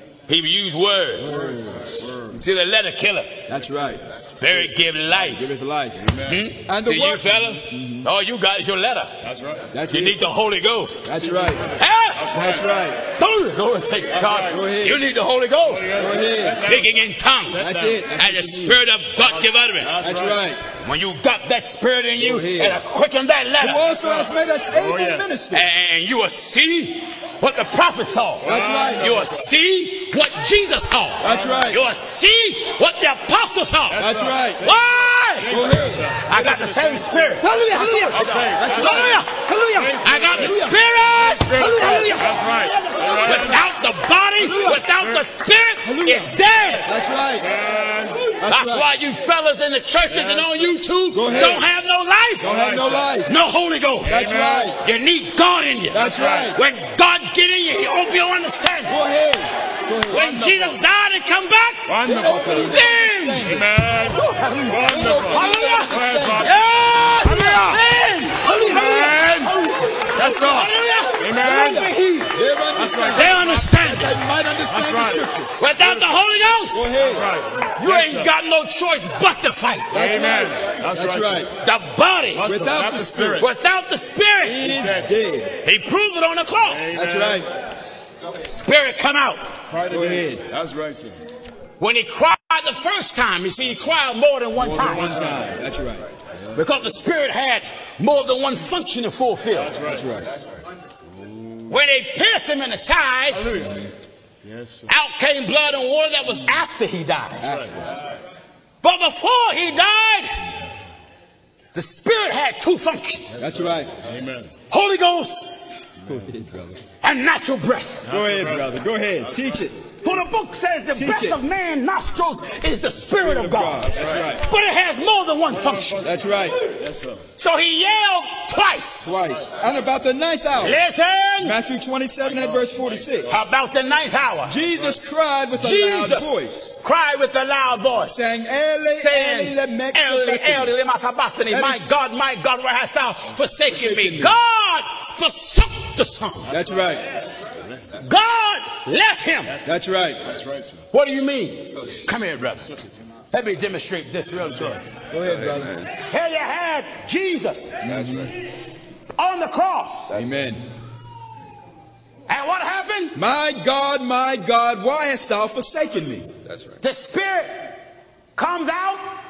He used words. See the letter killer. That's right. Spirit give life. Give it life. Hmm? And the See you word- fellas, all you got is your letter. That's right. That's You it. need the Holy Ghost. That's right. Huh? That's right. Go go and take God. Go ahead. You need the Holy Ghost. Go ahead. Speaking in tongues. That's it. That's And the you. Spirit of God give utterance. That's right. When you got that Spirit in you, it'll quicken that Who letter. also hath made us able oh, yes. ministers. And you will see what the prophet saw. That's right. You will see what Jesus saw. That's right. You will see what the apostle saw. That's right. Why? I got the same spirit. Hallelujah. Hallelujah. Hallelujah. Hallelujah. I got the spirit. Hallelujah. That's right. Without the body, without the spirit, it's dead. That's right. That's right. why you fellas in the churches and on YouTube don't have no life. Don't have no life. No Holy Ghost. That's right. You need God in you. That's right. When God get in you, He open your understanding. Go ahead. Go ahead. When Jesus died and come back, Wonderful, then, Amen. Wonderful. hallelujah, Go ahead, Bob. yes, then, Amen. Yes, sir. hallelujah, Amen. When he- Here unto understand. They understand it. They might understand That's the scriptures. Without the Holy Go Ghost, ahead. Right. you ain't got no choice but to fight. Amen. That's, That's right. right. The body That's Without the spirit. without the spirit, It is Dead. dead. he proved it on the cross. That's right. Spirit come out. Go ahead. That's right, sir. When he cried the first time, you see, he cried more than one time. One time. That's right. Because the Spirit had more than one function to fulfill. That's right. When they pierced him in the side, Hallelujah. Yes, out came blood and water that was after he died. But before he died, the Spirit had two functions That's right. Amen. Holy Ghost Go ahead, brother. and natural breath. Go ahead, brother. Go ahead. Teach it. For the book says the Teach breath it. of man nostrils is the Spirit of God. That's right. But it has more than one function. That's right. Yes, sir. So he yelled twice. Twice. And about the ninth hour. Listen Matthew 27 at verse 46. about the ninth hour. Jesus cried with a loud voice, cried with a loud voice, saying, Eli, saying, Eli, Eli, sabachthani." Eli, sabachthani. My God, my God, where hast thou forsaken Forsaken me? me. God forsook the Son. That's right. God left him. That's right. That's right, sir. What do you mean? Come here, brother. Let me demonstrate this real quick. Go ahead, brother. Here you had Jesus on the cross. Amen. And what happened? My God, my God, why hast thou forsaken me? That's right. The Spirit comes out